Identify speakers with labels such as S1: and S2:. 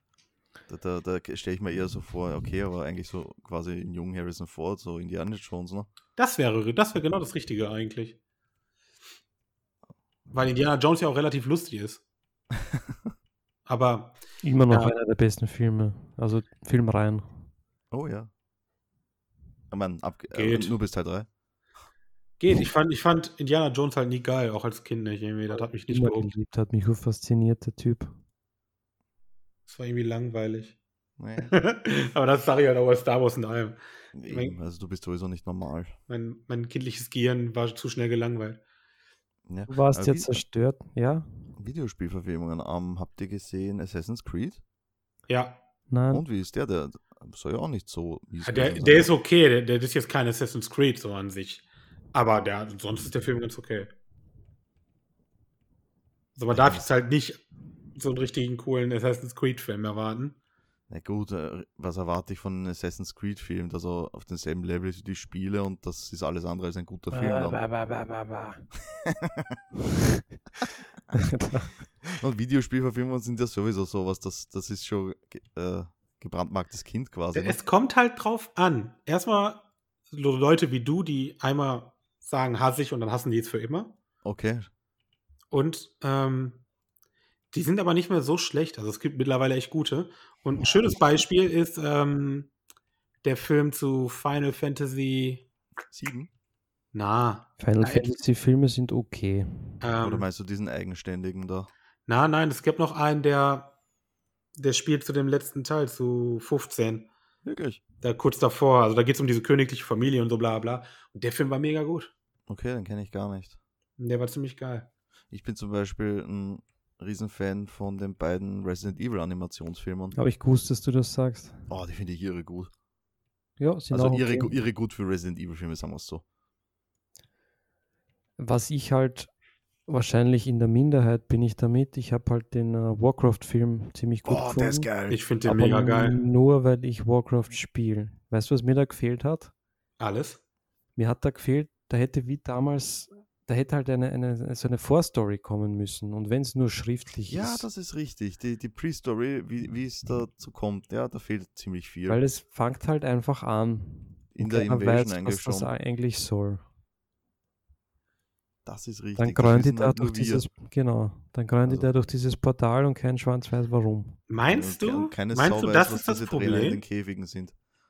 S1: Da, da, da stelle ich mir eher so vor, okay, aber eigentlich so quasi einen jungen Harrison Ford, so Indiana Jones, ne?
S2: Das wäre, das wäre genau das Richtige eigentlich. Weil Indiana Jones ja auch relativ lustig ist. aber
S3: Immer noch
S2: Ja.
S3: einer der besten Filme. Also Filmreihen.
S1: Oh ja. Ich meine, ab, äh,
S2: Geht.
S1: nur bis Teil 3.
S2: Geht, ich fand, ich fand Indiana Jones halt nie geil, auch als Kind nicht. Irgendwie, das hat mich nicht
S3: Immer
S2: beobachtet.
S3: geliebt, hat mich so fasziniert, der Typ.
S2: Das war irgendwie langweilig.
S1: Nee,
S2: Aber das sage ich halt auch bei Star Wars und allem.
S1: eben, also du bist sowieso nicht normal.
S2: Mein, mein kindliches Gehirn war zu schnell gelangweilt.
S1: Ja.
S2: Mhm.
S3: Du warst
S1: Aber
S3: ja zerstört, ja?
S1: ne? Videospielverfilmungen. Ähm, habt ihr gesehen Assassin's Creed?
S2: Ja,
S3: Nein.
S1: Und wie ist der? Der soll ja auch nicht so. mies
S2: der,
S1: gewesen
S2: der
S1: sein.
S2: ist okay, der, der ist jetzt kein Assassin's Creed so an sich. Aber der, sonst ist der Film ganz okay. Also man darf jetzt halt nicht so einen richtigen coolen Assassin's Creed-Film erwarten.
S1: Na gut, äh, was erwarte ich von einem Assassin's Creed-Film? Dass er auf demselben Level ist wie die Spiele und das ist alles andere als ein guter Film. Dann. Und Videospielverfilmungen sind ja sowieso sowas, das, das ist schon ge äh, gebrandmarktes Kind quasi. ne?
S2: Es kommt halt drauf an. Erstmal so Leute wie du, die einmal sagen, hasse ich und dann hassen die es für immer.
S1: Okay,
S2: Und ähm, die sind aber nicht mehr so schlecht. Also es gibt mittlerweile echt gute. Und ein schönes Beispiel ist ähm, der Film zu Final Fantasy.
S1: sieben.
S2: Na,
S3: Final
S2: Nein.
S3: Fantasy Filme sind okay.
S1: Oder
S2: ähm,
S1: meinst du diesen eigenständigen da?
S2: na, nein, es gibt noch einen, der, der spielt zu dem letzten Teil, zu 15.
S1: Wirklich?
S2: Da kurz davor. Also da geht es um diese königliche Familie und so bla bla. Und der Film war mega gut.
S1: Okay, dann kenne ich gar nicht.
S2: Und der war ziemlich geil.
S1: Ich bin zum Beispiel ein Riesenfan von den beiden Resident Evil Animationsfilmen.
S3: Aber ich gewusst, dass du das sagst.
S1: Oh, die finde ich irre gut.
S3: Ja, sind
S1: Also
S3: auch
S1: irre,
S3: okay.
S1: gu- irre gut für Resident Evil Filme, sagen wir es so.
S3: Was ich halt wahrscheinlich in der Minderheit bin ich damit. Ich habe halt den äh, Warcraft-Film ziemlich gut
S1: Oh,
S3: gefunden.
S1: der ist geil.
S2: Ich finde den
S3: aber
S2: mega geil.
S3: Nur weil ich Warcraft spiele. Weißt du, was mir da gefehlt hat?
S2: Alles?
S3: Mir hat da gefehlt, da hätte wie damals, da hätte halt eine, eine so eine Vorstory kommen müssen. Und wenn es nur schriftlich
S1: Ja,
S3: ist,
S1: das ist richtig. Die, die Pre-Story, wie, wie es dazu kommt, ja, da fehlt ziemlich viel.
S3: weil es fängt halt einfach an.
S1: In
S3: Und
S1: der
S3: keiner
S1: Invasion
S3: was das
S1: eingeschoben.
S3: eigentlich soll.
S1: das ist richtig.
S3: Dann
S1: das
S3: grönt die
S1: wissen
S3: da
S1: halt
S3: durch
S1: nur wir.
S3: dieses, genau, dann grönt die
S1: Also-
S3: da durch dieses Portal und kein Schwanz weiß warum.
S2: Meinst
S1: Und-
S2: du?
S1: und Keine
S2: meinst
S1: Sau
S2: du,
S1: weiß,
S2: das
S1: was
S2: ist das
S1: diese Trainer in den
S2: Problem?
S1: Käfigen sind.